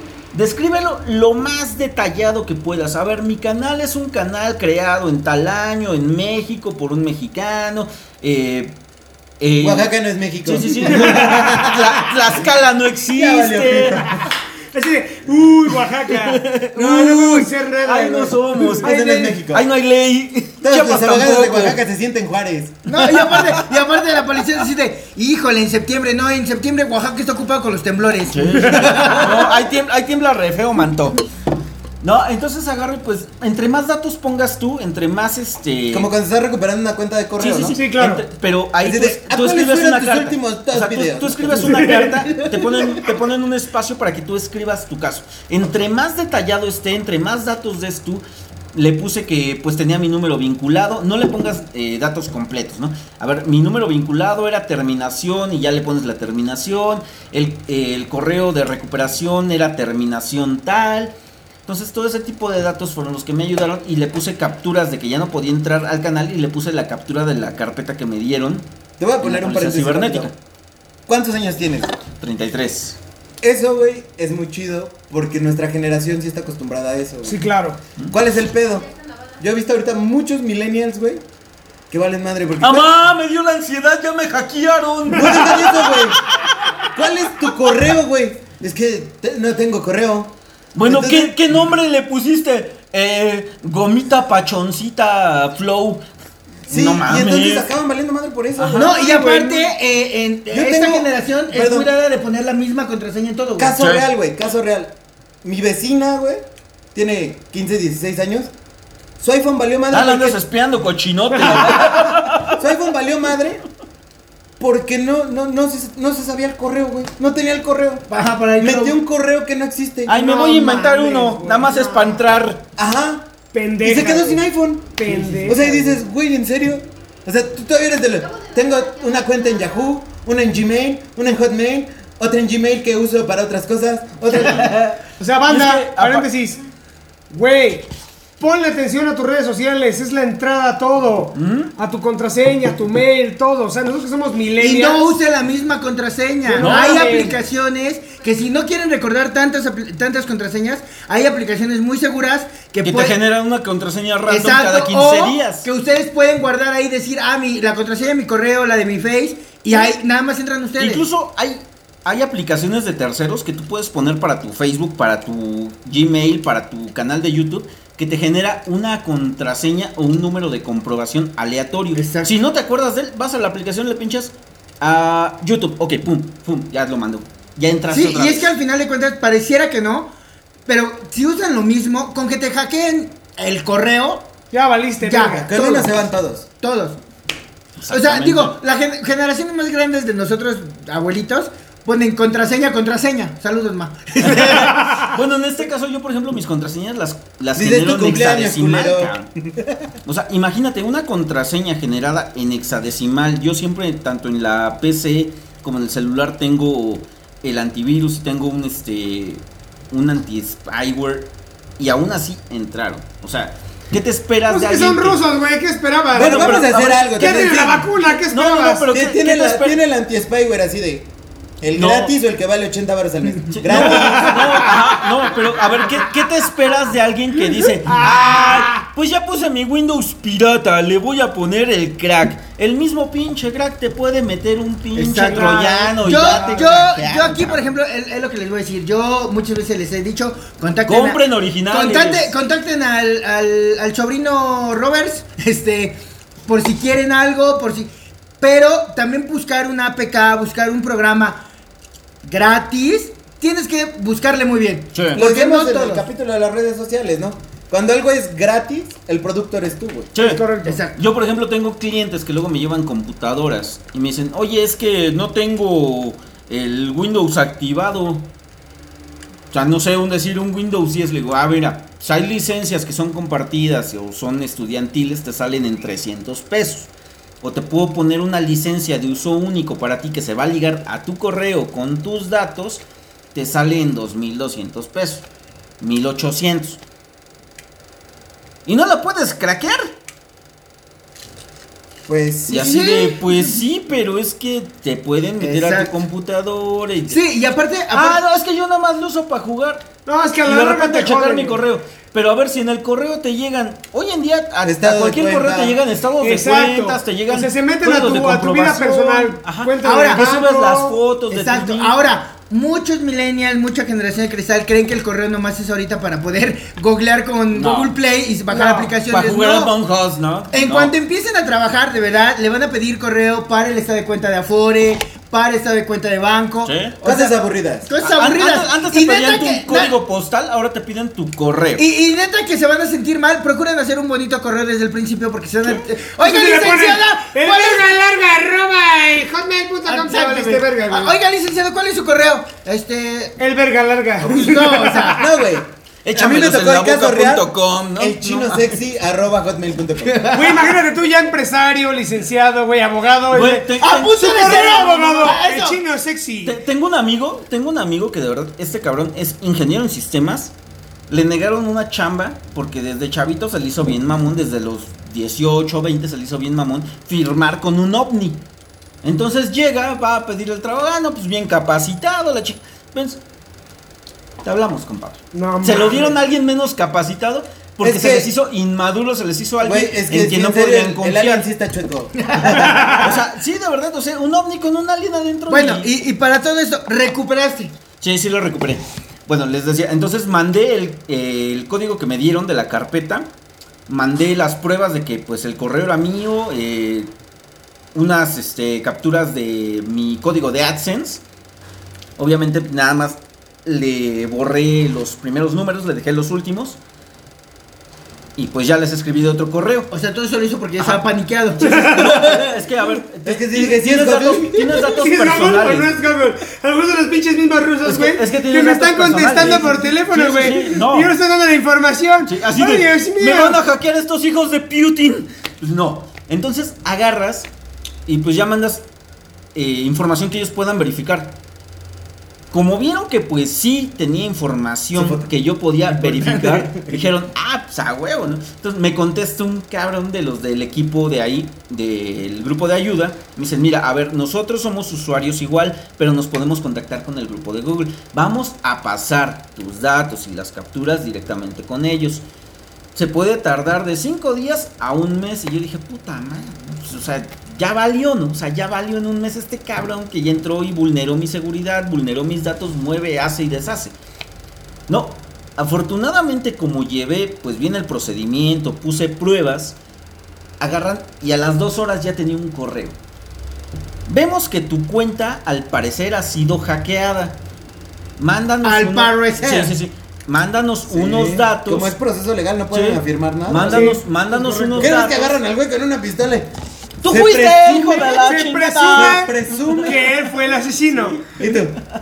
Descríbelo lo más detallado que puedas. A ver, mi canal es un canal creado en tal año, en México, por un mexicano. Eh, eh, Oaxaca no es México. Sí, sí, sí. Tla- Tlaxcala Ya valió no existe. Así de, uy, Oaxaca. No, no podemos hacer nada. Ahí no güey. somos. Ese no es ley. México. Ahí no hay ley. Todos los Chiapas abogados de tampoco. Oaxaca se sienten Juárez. No, y aparte, y aparte la policía decide, híjole, en septiembre, no, en septiembre Oaxaca está ocupado con los temblores. Sí, sí, sí. No, ahí, tiembla, ahí tiembla re feo, manto. No, entonces agarro y pues, entre más datos pongas tú, entre más este. Como cuando estás recuperando una cuenta de correo, ¿no? Sí, claro. Ent- pero ahí Así tú, de, tú "¿A cuáles escribes fueron una tus carta. últimos dos O sea, tú, videos?" tú escribes una carta, te ponen, te ponen un espacio para que tú escribas tu caso. Entre más detallado esté, entre más datos des tú, le puse que pues tenía mi número vinculado. No le pongas eh, datos completos, ¿no? A ver, mi número vinculado era terminación y ya le pones la terminación. El, el correo de recuperación era terminación tal. Entonces todo ese tipo de datos fueron los que me ayudaron y le puse capturas de que ya no podía entrar al canal y le puse la captura de la carpeta que me dieron. Te voy a en poner la un policía paréntesis. cibernética. rápido. ¿Cuántos años tienes? 33. Eso, güey, es muy chido porque nuestra generación sí está acostumbrada a eso. güey. Sí, claro. ¿Cuál es el pedo? Yo he visto ahorita muchos millennials, güey, que valen madre porque... ¡Amá! ¡Me dio la ansiedad! ¡Ya me hackearon! ¿Cuál, ¿Cuál es eso, güey? ¿Cuál es tu correo, güey? Es que te- no tengo correo. Bueno, ¿qué, Entonces- qué nombre le pusiste? Eh, gomita Pachoncita Flow. Sí, y entonces acaban valiendo madre por eso. güey. No, y Ah, güey, aparte, eh, en Yo esta tengo- generación es perdón. muy rara de poner la misma contraseña en todo, güey. Caso Sí. real, güey, caso real. Mi vecina, güey, tiene 15, 16 años. Su iPhone valió madre. Ah, la porque- andas espiando, cochinote. Su iPhone valió madre porque no, no, no, se, no se sabía el correo, güey. No tenía el correo. Ajá, para ahí Metió no- un correo que no existe. Ay, me No voy a inventar mames, uno. güey, Nada más es no. para entrar. Ajá. Pendeja. y se quedó güey. sin iPhone. Pendeja, O sea, y dices, güey, ¿en serio? O sea, tú todavía eres de los... Tengo una cuenta en Yahoo, una en Gmail, una en Hotmail, otra en Gmail que uso para otras cosas, otra... O sea, Es banda, que, paréntesis. Güey, ponle atención a tus redes sociales. Es la entrada a todo. ¿Mm? A tu contraseña, a tu mail, todo. O sea, nosotros que somos Y millennials. no usa la misma contraseña. No, hay mames. aplicaciones que si no quieren recordar tantas apl- tantas contraseñas, hay aplicaciones muy seguras que, Que te pueden- generan una contraseña random Exacto, cada 15 o días. Que ustedes pueden guardar ahí decir, ah, mi, la contraseña de mi correo, la de mi face, y ahí nada más entran ustedes. Incluso hay, hay aplicaciones de terceros que tú puedes poner para tu Facebook, para tu Gmail, para tu canal de YouTube, que te genera una contraseña o un número de comprobación aleatorio. Exacto. Si no te acuerdas de él, vas a la aplicación, le pinchas a YouTube. Ok, pum, pum, ya lo mando. Ya entras Sí, otra y es vez. que al final de cuentas pareciera que no, pero si usan lo mismo, con que te hackeen el correo, Ya valiste, Ya. verga. Con una se van todos. todos. O sea, Exactamente. digo, las gen- generaciones más grandes de nosotros, abuelitos, ponen contraseña, contraseña. Saludos, ma. Bueno, en este caso yo, por ejemplo, mis contraseñas las, las Dices genero tu en cumpleaños, hexadecimal. culero. cabrón. O sea, imagínate una contraseña generada en hexadecimal. Yo siempre, tanto en la PC como en el celular, tengo el antivirus y tengo un este un anti-spyware y aún así entraron. O sea, ¿qué te esperas Pues de que alguien son que- rusos, güey. ¿Qué esperabas? Bueno, Ah, pero- vamos a hacer ahora, algo. ¿Qué también tiene la tiene- vacuna? ¿Qué No, no, esperabas? no, pero tiene- ¿qué- tiene, qué te la- espera? tiene el anti-spyware así de... ¿El No. gratis o el que vale 80 baros al mes? No, Gratis. ajá, no, pero a ver, ¿qué, qué te esperas de alguien que dice, Ah. ay, pues ya puse mi Windows pirata, le voy a poner el crack? El mismo pinche crack te puede meter un pinche Exacto. troyano y Yo, ya te yo, crackean, yo aquí, por cabrón. ejemplo, es, es lo que les voy a decir. Yo muchas veces les he dicho, contacten. Compren a- originales. Contacten, contacten al, al, al sobrino Roberts, este, por si quieren algo, por si. Pero también buscar una APK, buscar un programa gratis, tienes que buscarle muy bien. Sí. Lo Porque no vemos en el todos. capítulo de las redes sociales, ¿no? Cuando algo es gratis, el producto eres tú, güey. Sí. Es correcto. Exacto. Yo, por ejemplo, tengo clientes que luego me llevan computadoras y me dicen, oye, es que no tengo el Windows activado. O sea, no sé, un decir un Windows 10, le digo, ah, mira, pues hay licencias que son compartidas o son estudiantiles, te salen en 300 pesos. O te puedo poner una licencia de uso único para ti que se va a ligar a tu correo con tus datos, te sale en 2200 pesos, 1800. Y no la puedes craquear. Pues Y sí. así de, pues sí, pero es que te pueden meter a tu Exacto. computadora y... Sí, y aparte. Ah, aparte- no, es que yo nada más lo uso para jugar. No, es que Y a la de larga repente te a checar joden, mi güey. correo. Pero a ver, si en el correo te llegan... Hoy en día a, a Estado de cualquier correo cuenta. te llegan estados Exacto. de cuentas, te llegan... O sea, se meten a códigos tu- de a tu vida comprobación. personal, Ajá. cuenta de Ahora, que banco. subes las fotos Exacto. de tu vida. Ahora, muchos millennials, mucha generación de cristal creen que el correo nomás es ahorita para poder googlear con No. Google Play y bajar No, aplicaciones. Para jugar No. a Funhouse, ¿no? En No. cuanto empiecen a trabajar, de verdad, le van a pedir correo para el estado de cuenta de Afore, para el estado de cuenta de banco. Sí. O sea, Cosas aburridas. Cosas An- aburridas. Antes, antes te Y neta pedían tu que- código na- postal, ahora te piden tu correo. y, y neta que se van a sentir mal, procuren hacer un bonito correo desde el principio porque se van a... Oiga, Entonces le ponen, licenciada, "El ¿cuál es- verga larga arroba eh, hotmail.com se vale este verga, Ah, güey. Oiga, licenciado, ¿cuál es su correo? Este. El verga larga. pues no, o sea. No, güey. Échamelos en la boca punto com, ¿no? el chino No. sexy arroba hotmail.com. Güey, imagínate tú ya empresario, licenciado, güey, abogado. Güey, güey. te- ¡Ah, puso ¡Su de correo, cero, abogado! Ah, El eso. chino sexy. Te- tengo un amigo, tengo un amigo que de verdad, este cabrón es ingeniero en sistemas. Le negaron una chamba porque desde chavito se le hizo bien mamón, desde los 18, 20 se le hizo bien mamón firmar con un ovni. Entonces llega, va a pedir el trabajo, ah, no, pues bien capacitado, la chica. Pues, te hablamos, compadre. No se lo mames. dieron a alguien menos capacitado porque Es se que- les hizo inmaduro, se les hizo alguien Güey, es que en quien en no serio, podían el, el alien confiar. sí está chueco. O sea, sí, de verdad, o sea, un ovni con un alien adentro. Bueno, y- y, y para todo esto, recuperaste. Sí, sí lo recuperé. Bueno, les decía, entonces mandé el, eh, el código que me dieron de la carpeta, mandé las pruebas de que pues el correo era mío, eh, unas este, capturas de mi código de AdSense. Obviamente nada más le borré los primeros números, le dejé los últimos. Y pues ya les escribí de otro correo. O sea, todo eso lo hizo porque ya estaba paniqueado. es que, a ver, Es que sí, ti- que sí tienes es datos, Google. tienes datos Sí, es Google, personales. pero no es Google. Algunos de los pinches mismos rusos, Es güey. que- es que que, tienen me datos están contestando personales. por teléfono, Sí, sí, güey. sí, no. Y no están dando la información. Sí, así Ay, de, Dios mío. me van a hackear estos hijos de Putin. Pues no. Entonces agarras y pues ya mandas eh, información que ellos puedan verificar. Como vieron que pues sí tenía información que yo podía verificar, dijeron, ah, pues a huevo, ¿no? Entonces me contesta un cabrón de los del equipo de ahí, del grupo de ayuda. Me dicen, mira, a ver, nosotros somos usuarios igual, pero nos podemos contactar con el grupo de Google. Vamos a pasar tus datos y las capturas directamente con ellos. Se puede tardar de 5 días a un mes. Y yo dije, puta madre, ¿no? Pues, o sea, ya valió, ¿no? O sea, ya valió en un mes este cabrón que ya entró y vulneró mi seguridad, vulneró mis datos, mueve, hace y deshace. No, afortunadamente como llevé pues bien el procedimiento, puse pruebas, agarran y a las dos horas ya tenía un correo. Vemos que tu cuenta al parecer ha sido hackeada. Mándanos Al uno- parecer. Sí, sí, sí. Mándanos unos Sí. datos. Como es proceso legal, no pueden Sí. afirmar nada. Mándanos, Sí. mándanos Correcto. unos ¿Qué es que datos. agarran al güey con una pistola? y- Tú Se fuiste, presume- hijo de la Se presume, Se chingada. presume. que él fue el asesino. ¿Y tú?